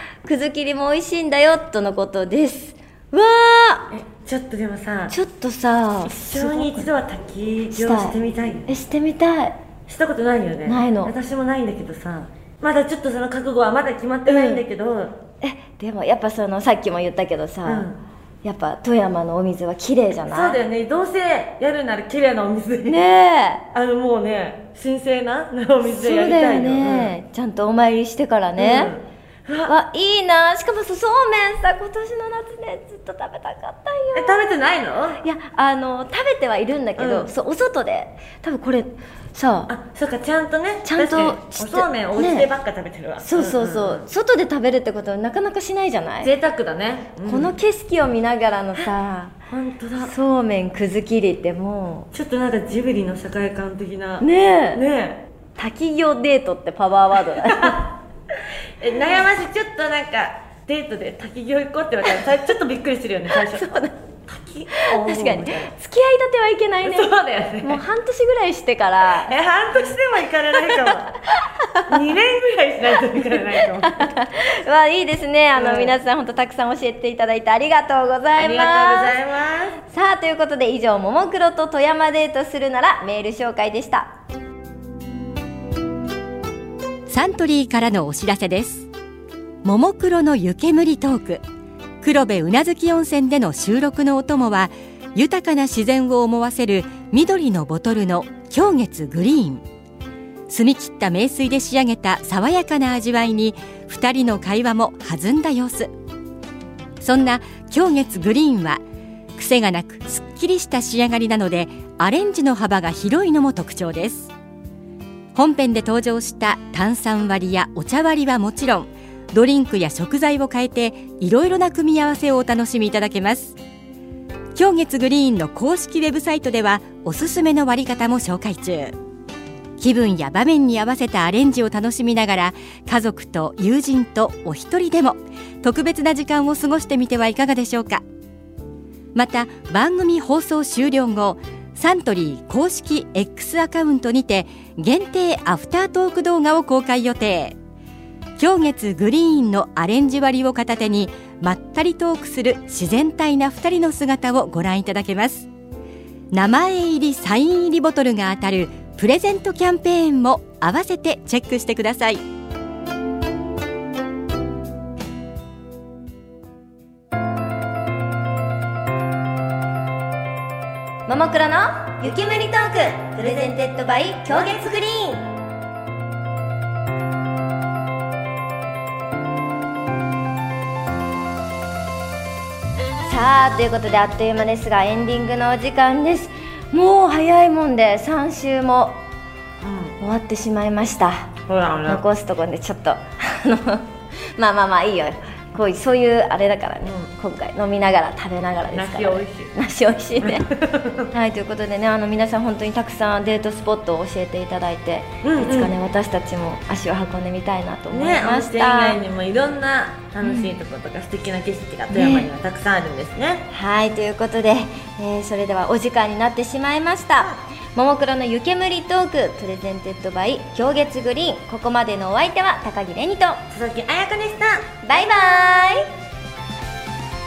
くず切りも美味しいんだよとのことですわあえ ちょっとでもさちょっとさ一生に一度は滝行してみたいよえしてみたいしたことないよねないの私もないんだけどさまだちょっとその覚悟はまだ決まってないんだけど、えでもやっぱそのさっきも言ったけどさ、うんやっぱ富山のお水は綺麗じゃそうないだよねどうせやるなら綺麗なお水で、ねあのもうね神聖な おえそ水うでやりだたいよのね、ちゃんとお参りしてからうんね、うんうわわいいなしかもさそうめんさ今年の夏ねずっと食べたかったんよえ食べてないのいやあの食べてはいるんだけど、うんそうお外で多分これさあそうかちゃんとねちゃんと確かにちっおそうめんお家でばっか食べてるわ、そうそうそう、んん外で食べるってことはなかなかしないじゃない贅沢だね、この景色を見ながらのさ、本当だそうめんくず切りってもちょっとなんかジブリの世界観的なう、ねえ、ね滝行デートってパワーワード だね。ええ悩ましいちょっとなんかデートで滝行行こうって言われたらさちょっとびっくりするよね 最初滝お確かに。ーみ付きたい合ない立てはいけないね。そうだよねもう半年ぐらいして から、え半年でも行かれな いかも2年ぐらいしないと行かれないかもわあいいですね。あの、うん皆さん本当たくさん教えていただいてありがとうござあいます。りがとうございますさあということで以上「ももクロと富山デートするなら」メール紹介でしたサントリーからのお知らせです。ももクロの湯煙トーク、黒部宇奈月温泉での収録のお供は、豊かな自然を思わせる緑のボトルの氷月グリーン。澄み切った名水で仕上げた爽やかな味わいに、二人の会話も弾んだ様子。そんな氷月グリーンは、癖がなくすっきりした仕上がりなので、アレンジの幅が広いのも特徴です。本編で登場した炭酸割りやお茶割りはもちろんドリンクや食材を変えていろいろな組み合わせをお楽しみいただけます今月グリーンの公式ウェブサイトではおすすめの割り方も紹介中気分や場面に合わせたアレンジを楽しみながら家族と友人とお一人でも特別な時間を過ごしてみてはいかがでしょうかまた番組放送終了後サントリー公式 X アカウントにて限定アフタートーク動画を公開予定今月グリーンのアレンジ割を片手にまったりトークする自然体な2人の姿をご覧いただけます名前入りサイン入りボトルが当たるプレゼントキャンペーンも合わせてチェックしてくださいももクロの雪むりトークプレゼンテッドバイ狂月グリーンさあということであっという間ですがエンディングのお時間ですもう早いもんで3週も終わってしまいましたほらほら残すとこでちょっとあの まあまあまあいいよこういうそういうあれだからね、今回飲みながら食べながらですから、ね、梨美味しいねはいということでねあの皆さん本当にたくさんデートスポットを教えていただいて、うんういんつかね私たちも足を運んでみたいなと思いね、温まし泉以た、外にもいろんな楽しいところとか素敵な景色が富山にはたくさんあるんですね。はいということで、えーそれではお時間になってしまいましたももクロの湯煙トークプレゼンテッドバイ狂月グリーンここまでのお相手は高木れにと佐々木彩香でした。バイバイ